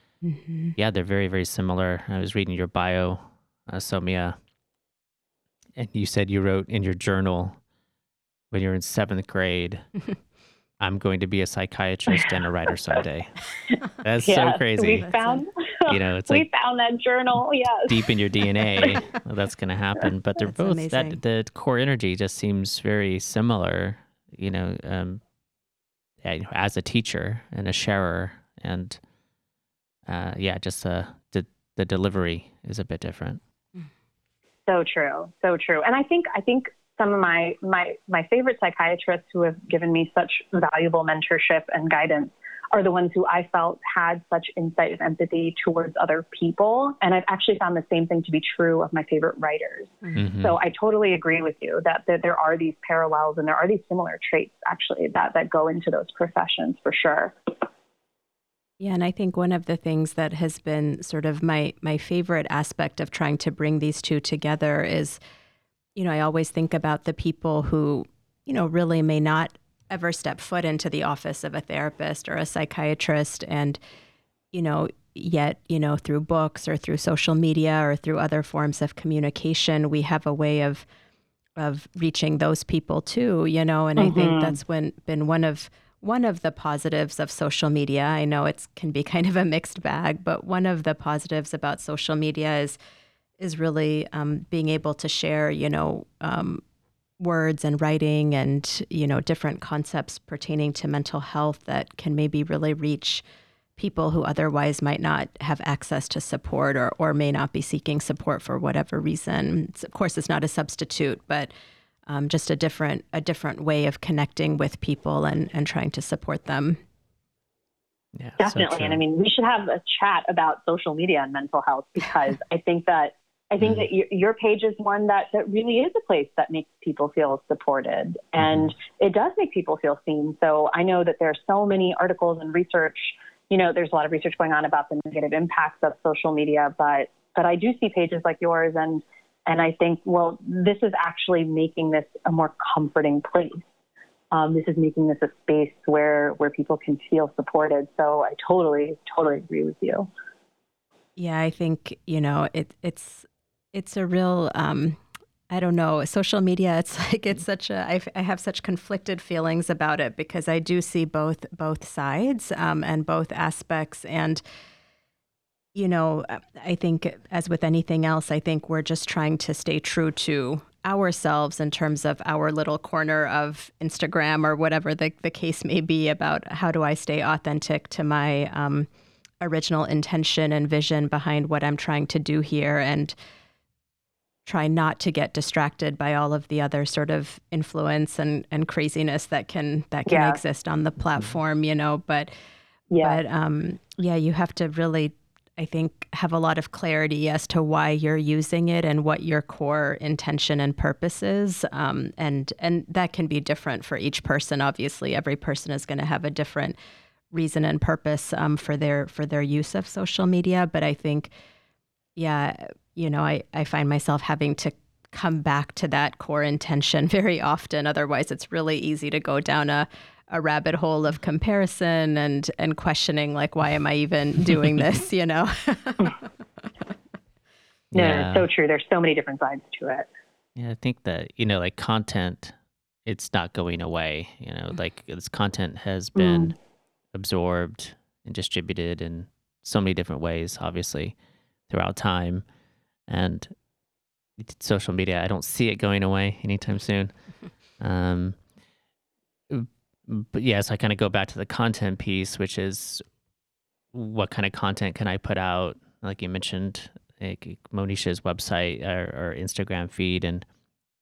mm-hmm. yeah, they're very, very similar. I was reading your bio, uh, Saumya, and you said you wrote in your journal when you're in seventh grade, I'm going to be a psychiatrist and a writer someday. That's so crazy. We found, you know, it's we like found that journal. Yes, deep in your DNA, well, that's going to happen. But they're that's both amazing. that the core energy just seems very similar. You know, um, as a teacher and a sharer, and uh, yeah, just uh, the the delivery is a bit different. So true, so true. And I think I think some of my my my favorite psychiatrists who have given me such valuable mentorship and guidance are the ones who I felt had such insight and empathy towards other people. And I've actually found the same thing to be true of my favorite writers. Mm-hmm. So I totally agree with you that, that there are these parallels and there are these similar traits actually that, that go into those professions for sure. Yeah, and I think one of the things that has been sort of my my favorite aspect of trying to bring these two together is, you know, I always think about the people who, you know, really may not ever step foot into the office of a therapist or a psychiatrist and you know yet you know through books or through social media or through other forms of communication we have a way of of reaching those people too you know and mm-hmm. i think mm-hmm. that's when been one of one of the positives of social media i know it can be kind of a mixed bag but one of the positives about social media is is really um, being able to share you know um, words and writing and you know different concepts pertaining to mental health that can maybe really reach people who otherwise might not have access to support or, or may not be seeking support for whatever reason. It's, of course, it's not a substitute, but um, just a different a different way of connecting with people and, and trying to support them. Yeah, definitely. So and I mean, we should have a chat about social media and mental health because I think that I think mm-hmm. that your page is one that, that really is a place that makes people feel supported and mm-hmm. it does make people feel seen. So I know that there are so many articles and research you know, there's a lot of research going on about the negative impacts of social media, but but I do see pages like yours and and I think, well, this is actually making this a more comforting place. Um, this is making this a space where where people can feel supported. So I totally, totally agree with you. Yeah, I think you know it, it's it's a real um, I don't know social media. It's like it's such a I, I have such conflicted feelings about it because I do see both both sides um, and both aspects and you know, I think as with anything else, I think we're just trying to stay true to ourselves in terms of our little corner of Instagram or whatever the, the case may be about how do I stay authentic to my um, original intention and vision behind what I'm trying to do here and try not to get distracted by all of the other sort of influence and, and craziness that can that can yeah. exist on the platform, you know, but yeah. but um, yeah, you have to really I think, have a lot of clarity as to why you're using it and what your core intention and purpose is. Um, and and that can be different for each person. Obviously, every person is going to have a different reason and purpose um, for their for their use of social media. But I think, yeah, you know, I I find myself having to come back to that core intention very often. Otherwise, it's really easy to go down a a rabbit hole of comparison and and questioning like why am I even doing this, you know? no, yeah. so true. There's so many different sides to it. Yeah, I think that, you know, like content it's not going away, you know, like this content has been mm. absorbed and distributed in so many different ways obviously throughout time and social media I don't see it going away anytime soon. Um, but yes, I kind of go back to the content piece, which is what kind of content can I put out? Like you mentioned, like Monisha's website or, or, Instagram feed, and